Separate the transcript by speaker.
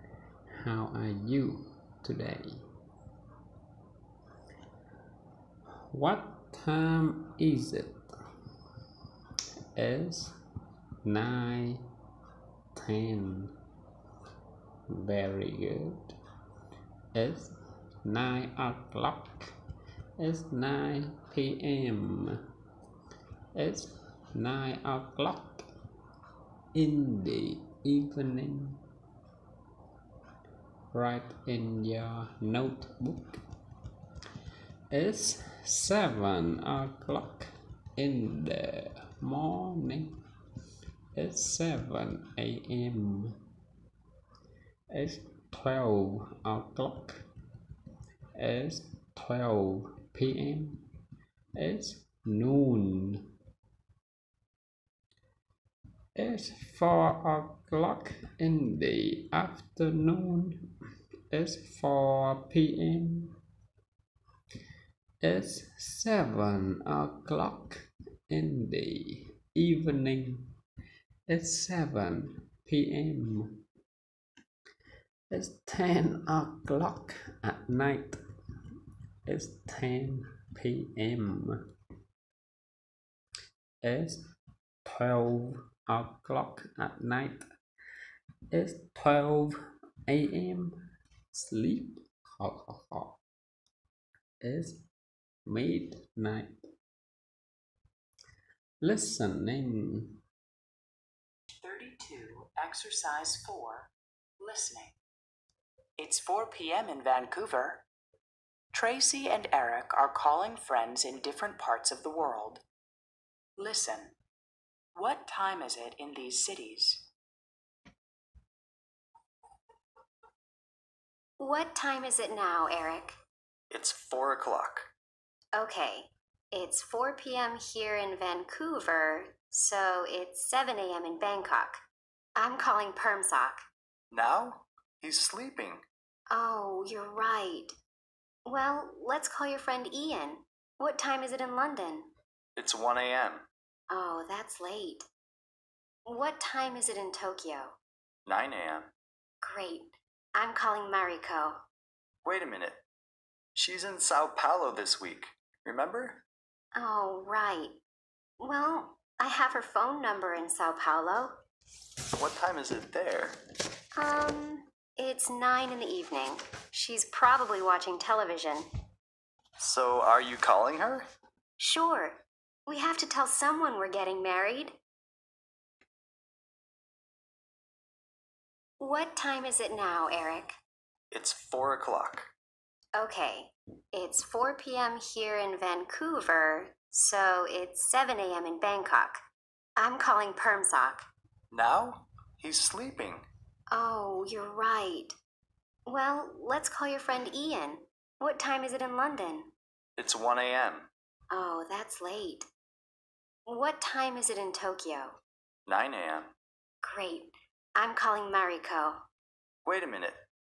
Speaker 1: how are you today? What time is it? It's nine ten. Very good. It's nine o'clock. It's nine p.m. It's nine o'clock in the evening. Write in your notebook. It's seven o'clock in the morning. It's seven a.m. It's twelve o'clock. It's twelve p.m. It's noon. It's four o'clock in the afternoon. It's four p.m. It's seven o'clock in the evening. It's seven p.m. It's ten o'clock at night. It's ten p.m. It's twelve o'clock at night. It's twelve a.m. Sleep. Ha ha ha. Midnight. Listening.
Speaker 2: 32, Exercise 4, Listening. It's 4 p.m. in Vancouver. Tracy and Eric are calling friends in different parts of the world. Listen. What time is it in these cities?
Speaker 3: What time is it now, Eric?
Speaker 4: It's four o'clock.
Speaker 3: Okay, it's 4 p.m. here in Vancouver, so it's 7 a.m. in Bangkok. I'm calling Permsock.
Speaker 4: Now? He's sleeping.
Speaker 3: Oh, you're right. Well, let's call your friend Ian. What time is it in London?
Speaker 4: It's 1 a.m.
Speaker 3: Oh, that's late. What time is it in Tokyo?
Speaker 4: 9 a.m.
Speaker 3: Great. I'm calling Mariko.
Speaker 4: Wait a minute. She's in Sao Paulo this week. Remember?
Speaker 3: Oh, right. Well, I have her phone number in Sao Paulo.
Speaker 4: What time is it there?
Speaker 3: Um, it's nine in the evening. She's probably watching television.
Speaker 4: So, are you calling her?
Speaker 3: Sure. We have to tell someone we're getting married. What time is it now, Eric?
Speaker 4: It's 4 o'clock.
Speaker 3: Okay, it's 4 p.m. here in Vancouver, so it's 7 a.m. in Bangkok. I'm calling Permsock.
Speaker 4: Now? He's sleeping.
Speaker 3: Oh, you're right. Well, let's call your friend Ian. What time is it in London?
Speaker 4: It's 1 a.m.
Speaker 3: Oh, that's late. What time is it in Tokyo?
Speaker 4: 9 a.m.
Speaker 3: Great. I'm calling Mariko.
Speaker 4: Wait a minute.